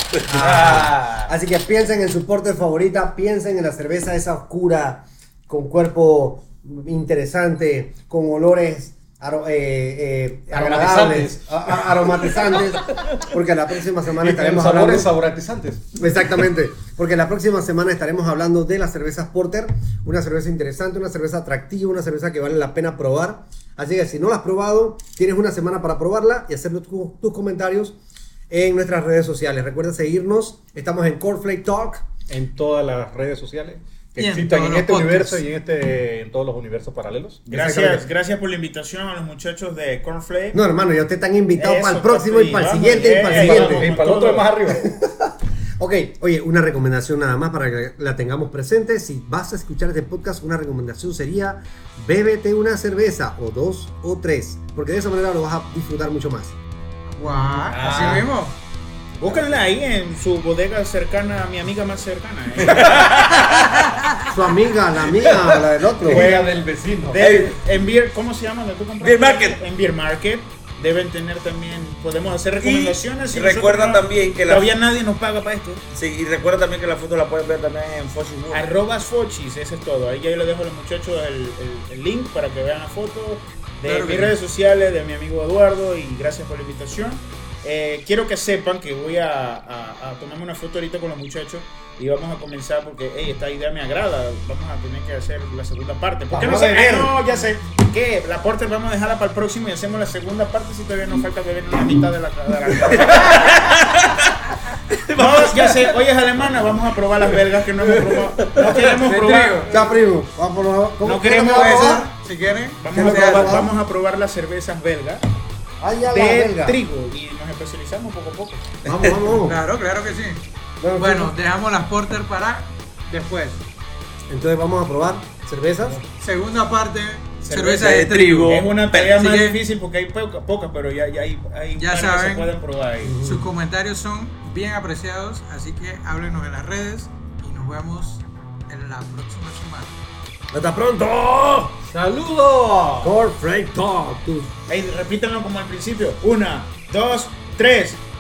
Ah. Así que piensen en su porter favorita, piensen en la cerveza esa oscura, con cuerpo interesante, con olores aro- eh, eh, agradables, Aromatizantes. a- a- aromatizantes, porque la próxima semana Y con estaremos sabores hablando. saboratizantes. Exactamente, porque la próxima semana estaremos hablando de las cervezas Porter, una cerveza interesante, una cerveza atractiva, una cerveza que vale la pena probar. Así que si no la has probado, tienes una semana para probarla y hacer tu- tus comentarios en nuestras redes sociales. Recuerda seguirnos, estamos en Cornflake Talk. en todas las redes sociales que Y en existan todos en los este podcasts. universo y en este en todos los universos paralelos. Gracias, Exactamente. gracias por la invitación a los muchachos de Cornflake. No, hermano, ya te están invitados Eso, para el próximo y papi, para el vamos, siguiente y para el yeah, siguiente. vamos. Y para el otro es más arriba. Ok, oye, una recomendación nada más para que la tengamos presente. Si vas a escuchar este podcast, una recomendación sería bébete una cerveza o dos o tres, porque de esa manera lo vas a disfrutar mucho más. Guau, así mismo. Búsquenla ahí en su bodega cercana, a mi amiga más cercana. eh. Su amiga, la amiga, la del otro. Juega del vecino. De- en Beer, ¿cómo se llama? donde tú compras? Beer Market. En Beer Market. Deben tener también, podemos hacer recomendaciones. Y recuerda nosotros también que la- Todavía nadie nos paga para esto. Sí, y recuerda también que la foto la puedes ver también en Foshi Moon. Arrobas Fochis, ese es todo. Ahí ya yo le dejo a los muchachos el, el- el link para que vean la foto de Claro que mis sí. redes sociales, de mi amigo Eduardo y gracias por la invitación. Eh, quiero que sepan que voy a, a- a tomarme una foto ahorita con los muchachos y vamos a comenzar porque hey, esta idea me agrada. Vamos a tener que hacer la segunda parte. ¿Por qué no Vamos a se- beber. Ah, no, ya sé. ¿Qué? La parte vamos a dejarla para el próximo y hacemos la segunda parte si todavía nos falta beber una mitad de la... De la... No, ya sé, hoy es alemana, vamos a probar las belgas que no hemos probado. No queremos Te probar. trigo. Ya, primo, vamos a ¿cómo- No queremos cómo me va a eso. probar? Si quieren, ¿Qué Vamos a es lo que probar, vas a probar? vamos a probar las cervezas belgas Ay, ya la de belga. trigo y nos especializamos poco a poco. Vamos, vamos. vamos. claro, claro que sí. Claro, Bueno, claro. dejamos las Porter para después. Entonces vamos a probar cervezas. Segunda parte, cerveza, de de trigo. Es una tarea Así más que- difícil porque hay pocas, pocas, pero ya, ya hay, hay un Ya par que saben. se pueden probar ahí. Sus comentarios son bien apreciados, así que háblenos en las redes y nos vemos en la próxima semana. Hasta pronto. ¡Saludos! Core Freight Talk. tu Ey, repítanlo como al principio. Una, dos, tres.